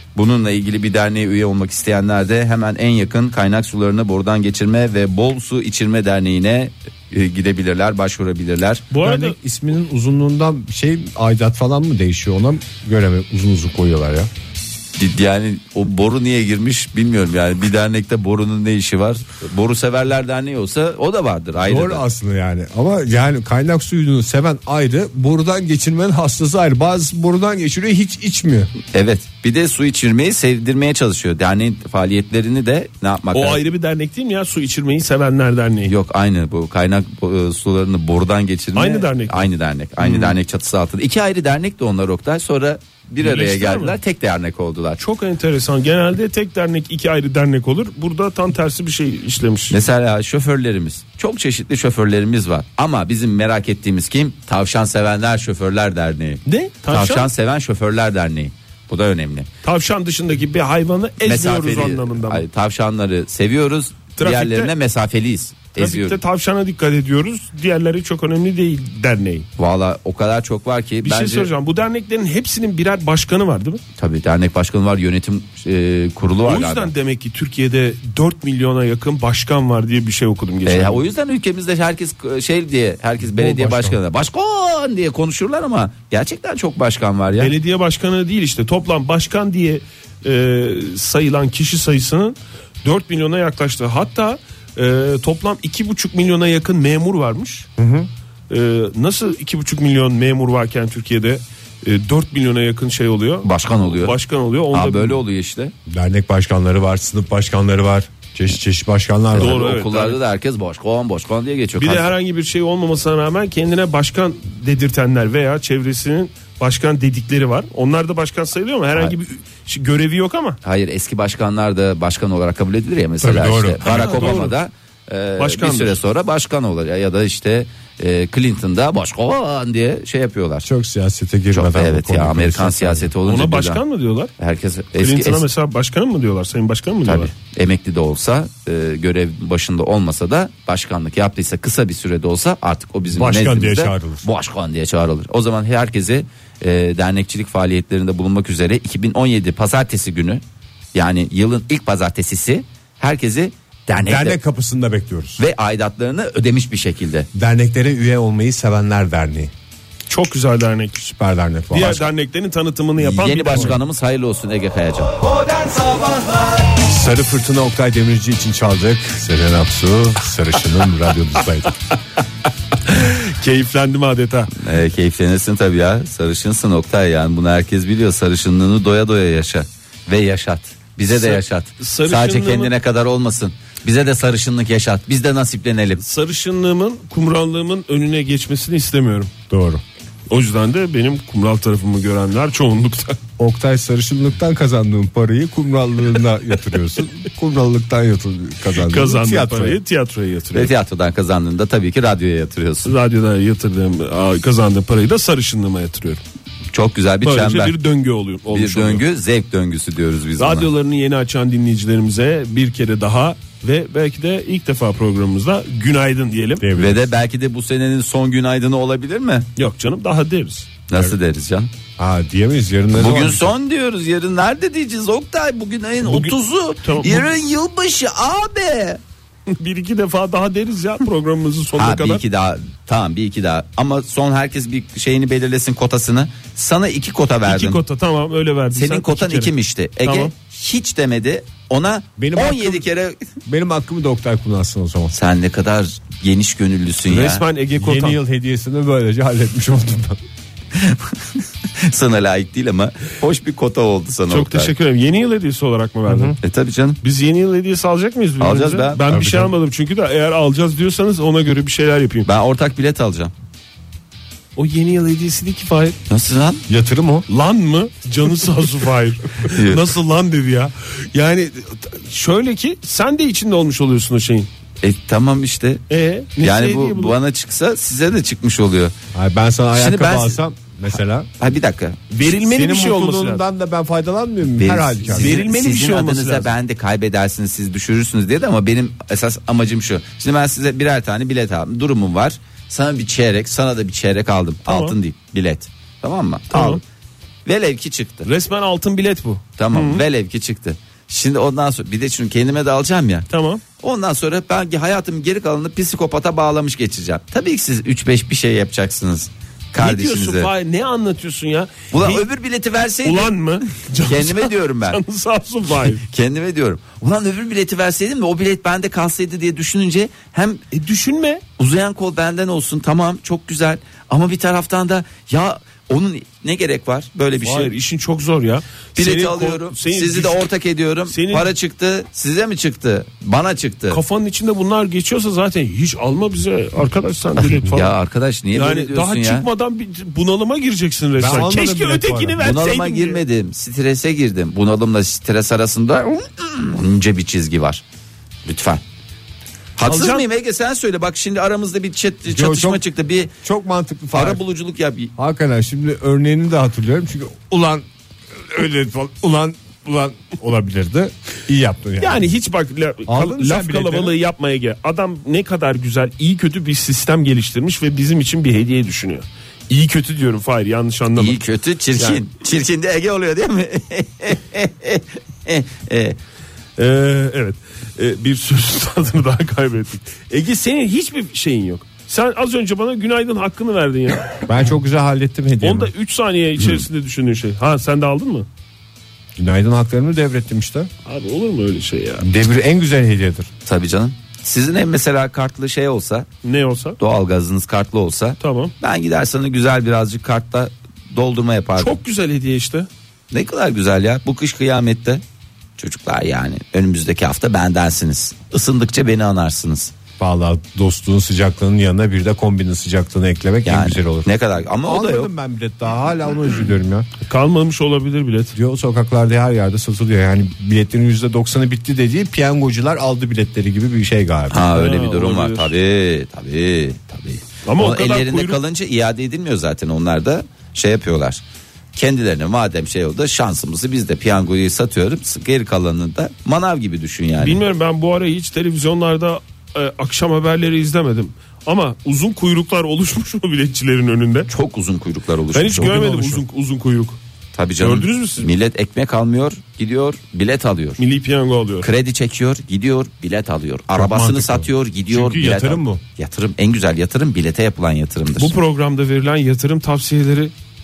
Bununla ilgili bir derneğe üye olmak isteyenler de hemen en yakın kaynak sularını borudan geçirme ve bol su içirme derneğine e, gidebilirler, başvurabilirler. Bu arada Dernek isminin uzunluğundan şey aidat falan mı değişiyor ona göre mi uzun uzun koyuyorlar ya? Ciddi Yani o boru niye girmiş bilmiyorum yani bir dernekte borunun ne işi var? Boru severler derneği olsa o da vardır ayrı. Doğru da. aslında yani ama yani kaynak suyunu seven ayrı borudan geçirmenin hastası ayrı bazı borudan geçiriyor hiç içmiyor. Evet bir de su içirmeyi sevdirmeye çalışıyor. Derneğin faaliyetlerini de ne yapmak O lazım? ayrı bir dernek değil mi ya? Su içirmeyi sevenler derneği. Yok aynı bu kaynak e, sularını borudan geçirme. Aynı dernek mi? Hmm. Aynı dernek. Aynı dernek çatısı altında. İki ayrı dernek de onlar Oktay. Sonra bir araya Birleştiler geldiler. mi? Tek dernek oldular. Çok enteresan. Genelde tek dernek iki ayrı dernek olur. Burada tam tersi bir şey işlemiş. Mesela şoförlerimiz. Çok çeşitli şoförlerimiz var. Ama bizim merak ettiğimiz kim? Tavşan sevenler şoförler derneği. Ne? Tavşan, Tavşan? seven şoförler derneği. Bu da önemli. Tavşan dışındaki bir hayvanı ezmiyoruz Mesafeli- anlamında. mı? Ay, tavşanları seviyoruz. Trafikte- diğerlerine mesafeliyiz. Eziyoruz. Trafikte tavşana dikkat ediyoruz. Diğerleri çok önemli değil derneği. Valla o kadar çok var ki Bir şey bence soracağım. Bu derneklerin hepsinin birer başkanı var değil mi? tabii dernek başkanı var, yönetim e, kurulu var o yüzden galiba. demek ki Türkiye'de 4 milyona yakın başkan var diye bir şey okudum geçen. E, gün. o yüzden ülkemizde herkes e, şey diye herkes belediye başkanı başkan. başkan diye konuşurlar ama gerçekten çok başkan var ya. Belediye başkanı değil işte toplam başkan diye e, sayılan kişi sayısının 4 milyona yaklaştı. Hatta e, toplam 2,5 milyona yakın memur varmış. E, nasıl 2,5 milyon memur varken Türkiye'de e, 4 milyona yakın şey oluyor. Başkan oluyor. Başkan oluyor. Onda Aa, böyle oluyor işte. Dernek başkanları var sınıf başkanları var çeşit çeşit başkanlar var. Doğru, Yani evet, okullarda da herkes başkan başkan diye geçiyor. Bir de Kas- herhangi bir şey olmamasına rağmen kendine başkan dedirtenler veya çevresinin başkan dedikleri var. Onlar da başkan sayılıyor mu? Herhangi bir şey- görevi yok ama. Hayır eski başkanlar da başkan olarak kabul edilir ya mesela Tabii, doğru. işte Barack Ha, Obama da e, bir Başkandır. süre sonra başkan olur ya, ya da işte e, Clinton da başkan diye şey yapıyorlar. Çok siyasete Çok- girmeden bu evet konu ya Amerikan konuşalım. siyaseti olunca Ona birden başkan mı diyorlar? herkes eski, Clinton'a eski mesela başkanım mı diyorlar? Sayın başkan mı tabii, diyorlar? emekli de olsa e, görev başında olmasa da başkanlık yaptıysa kısa bir sürede olsa artık o bizim Başkan diye nezdimizde çağrılır. Başkan diye çağrılır. O zaman herkesi e, dernekçilik faaliyetlerinde bulunmak üzere 2017 pazartesi günü yani yılın ilk pazartesisi herkesi dernekte Dernek kapısında bekliyoruz. ve aidatlarını ödemiş bir şekilde. Derneklere üye olmayı sevenler derneği. Çok güzel dernek. Süper dernek var. Diğer derneklerin tanıtımını yapan Yeni bir dernek. başkanımız hayırlı olsun Ege Kayacan. Modern Sabahlar Sarı Fırtına Oktay Demirci için çaldık. Seren Aksu Sarışın'ın radyonuzdaydı. Keyiflendim adeta. E, keyiflenirsin tabii ya. Sarışınsın Oktay yani bunu herkes biliyor. Sarışınlığını doya doya yaşa ve yaşat. Bize de Sa- yaşat. sarışınlığımı- Sadece kendine kadar olmasın. Bize de sarışınlık yaşat. Biz de nasiplenelim. Sarışınlığımın, kumrallığımın önüne geçmesini istemiyorum. Doğru. O yüzden de benim kumral tarafımı görenler çoğunlukta. Oktay sarışınlıktan kazandığın parayı kumrallığına yatırıyorsun. Kumrallıktan yatır- kazandığın Kazandığım tiyatroya. parayı tiyatroya Ve yatırıyorum. tiyatrodan kazandığında tabii ki radyoya yatırıyorsun. Radyoda yatırdığım, aa, kazandığım parayı da sarışınlığıma yatırıyorum. Çok güzel bir Böylece çember. bir döngü oluyor. Bir, olmuş oluyor. döngü zevk döngüsü diyoruz biz buna. Radyolarını yeni açan dinleyicilerimize bir kere daha ve belki de ilk defa programımızda günaydın diyelim. Ve de belki de bu senenin son günaydını olabilir mi? Yok canım daha deriz. Nasıl deriz can? Ha diyemeyiz yarın ne Bugün zaman- son diyoruz. Yarın nerede diyeceğiz Oktay? Bugün ayın Bugün- 30'u. Tamam, bu- Yarın yılbaşı abi. bir iki defa daha deriz ya programımızın sonuna Ha, bir kadar. iki daha tamam bir iki daha ama son herkes bir şeyini belirlesin kotasını sana iki kota verdim. İki kota tamam öyle verdin. Senin Sen kotan iki kere. ikimişti. Ege Tamam. hiç demedi ona Benim 17 hakkım- kere Benim hakkımı da Oktay kullansın o zaman. sen ne kadar geniş gönüllüsün ya. Resmen Ege kotan. Yeni yıl hediyesini böylece halletmiş oldum ben. Sana layık değil ama hoş bir kota oldu sana. Çok Oktay. teşekkür ederim. Yeni yıl hediyesi olarak mı verdin? E tabii canım. Biz yeni yıl hediyesi alacak mıyız? birbirimize? Alacağız be. Ben Tabii bir şey canım. almadım çünkü de eğer alacağız diyorsanız ona göre bir şeyler yapayım. Ben ortak bilet alacağım. O yeni yıl hediyesi değil ki Fahir. Nasıl lan? Yatırım o. Lan mı? Canı sağ olsun Fahir. Nasıl lan dedi ya. Yani şöyle ki sen de içinde olmuş oluyorsun o şeyin. E tamam işte. E, yani bu bana çıksa size de çıkmış oluyor. Ay ben sana Şimdi ayakkabı ben- alsam mesela. Ha bir dakika. verilmeli bir Senin şey olması lazım. mutluluğundan da ben faydalanmıyorum Verin- her halükarda. sizin- Verilmeli bir sizin şey olması adınıza lazım. ben de kaybedersiniz siz düşürürsünüz diye de ama benim esas amacım şu. Şimdi ben size birer tane bilet aldım. Durumum var. Sana bir çeyrek sana da bir çeyrek aldım. Tamam. Altın değil bilet. Tamam mı? Tamam. Aldım. Velev ki çıktı. Resmen altın bilet bu. Tamam velev ki çıktı. Şimdi ondan sonra bir de şimdi kendime de alacağım ya. Tamam. Ondan sonra ben hayatımın geri kalanını psikopata bağlamış geçeceğim. Tabii ki siz 3-5 bir şey yapacaksınız. Ne kardeşinize. diyorsun Fahir? Ne anlatıyorsun ya? Ulan Hey, öbür bileti verseydin. ulan mı? Canı Kendime sağ- diyorum ben. Canı sağ olsun Fahir. Kendime diyorum. Ulan öbür bileti verseydim de o bilet bende kalsaydı diye düşününce hem E, düşünme. uzayan kol benden olsun tamam çok güzel ama bir taraftan da ya onun ne gerek var böyle bir Fahir şey. işin çok zor ya. Bileti Senin ko- alıyorum. senin sizi de düş- ortak ediyorum. senin- Para çıktı. Size mi çıktı? Bana çıktı. Kafanın içinde bunlar geçiyorsa zaten hiç alma bize arkadaş sen bilet falan. Ya arkadaş niye böyle yani diyorsun daha ya? çıkmadan bir bunalıma gireceksin resmen. almadım Keşke bilet ötekini bu verseydin. Bunalıma diye. girmedim. Strese girdim. Bunalımla stres arasında ince bir çizgi var. Lütfen. Haksız Alcan- mıyım Ege sen söyle. Bak şimdi aramızda bir çat- çatışma çok- çıktı. Bir Çok mantıklı. Fahir. ara buluculuk yap. Hakikaten şimdi örneğini de hatırlıyorum çünkü ulan öyle falan ulan ulan olabilirdi. İyi yaptın yani. Yani hiç bak la- Aldın kal- mı sen laf biletleri? kalabalığı yapmaya gel. Adam ne kadar güzel iyi kötü bir sistem geliştirmiş ve bizim için bir hediye düşünüyor. İyi kötü diyorum Fahir yanlış anlama. İyi kötü çirkin. Yani- Çirkin de Ege oluyor değil mi? E, Ee, evet Ee, bir söz tadını daha kaybettik. Ege senin hiçbir şeyin yok. Sen az önce bana günaydın hakkını verdin ya. Ben çok güzel hallettim hediyemi. Onda 3 saniye içerisinde düşündüğün şey. Ha sen de aldın mı? Günaydın haklarını devrettim işte. Abi olur mu öyle şey ya? Devir en güzel hediyedir. tabii canım. Sizin ev mesela kartlı şey olsa Ne olsa? doğalgazınız kartlı olsa Tamam. ben gider sana güzel birazcık kartla doldurma yapardım. Çok güzel hediye işte. Ne kadar güzel ya bu kış kıyamette. Çocuklar yani önümüzdeki hafta bendensiniz. Isındıkça beni anarsınız. Vallahi dostluğun sıcaklığının yanına bir de kombinin sıcaklığını eklemek Yani en güzel olur. Ne kadar ama o da yok. Almadım ben bilet daha hala onu üzülüyorum ya. Kalmamış olabilir bilet. Diyor sokaklarda her yerde satılıyor. Yani biletlerin yüzde doksanı bitti dediği piyangocular aldı biletleri gibi bir şey galiba. Ha öyle bir durum var olabilir. tabii tabii tabii. Ama Ama o kadar ellerinde kuyruk- kalınca iade edilmiyor zaten onlar da şey yapıyorlar. Kendilerine madem şey oldu şansımızı biz de piyangoyu satıyoruz geri kalanını da manav gibi düşün yani. Bilmiyorum ben bu ara hiç televizyonlarda e, akşam haberleri izlemedim. Ama uzun kuyruklar oluşmuş mu biletçilerin önünde? Çok uzun kuyruklar oluşmuş. Ben hiç O gün görmedim oluşuyor. uzun uzun kuyruk. Tabii canım. Gördünüz mü siz? Millet ekmek almıyor gidiyor bilet alıyor. Milli piyango alıyor. Kredi çekiyor, gidiyor, bilet alıyor. Arabasını mantıklı. satıyor, gidiyor, Çünkü bilet yatırım al- bu. Yatırım en güzel yatırım bilete yapılan yatırımdır. Bu programda verilen yatırım tavsiyeleri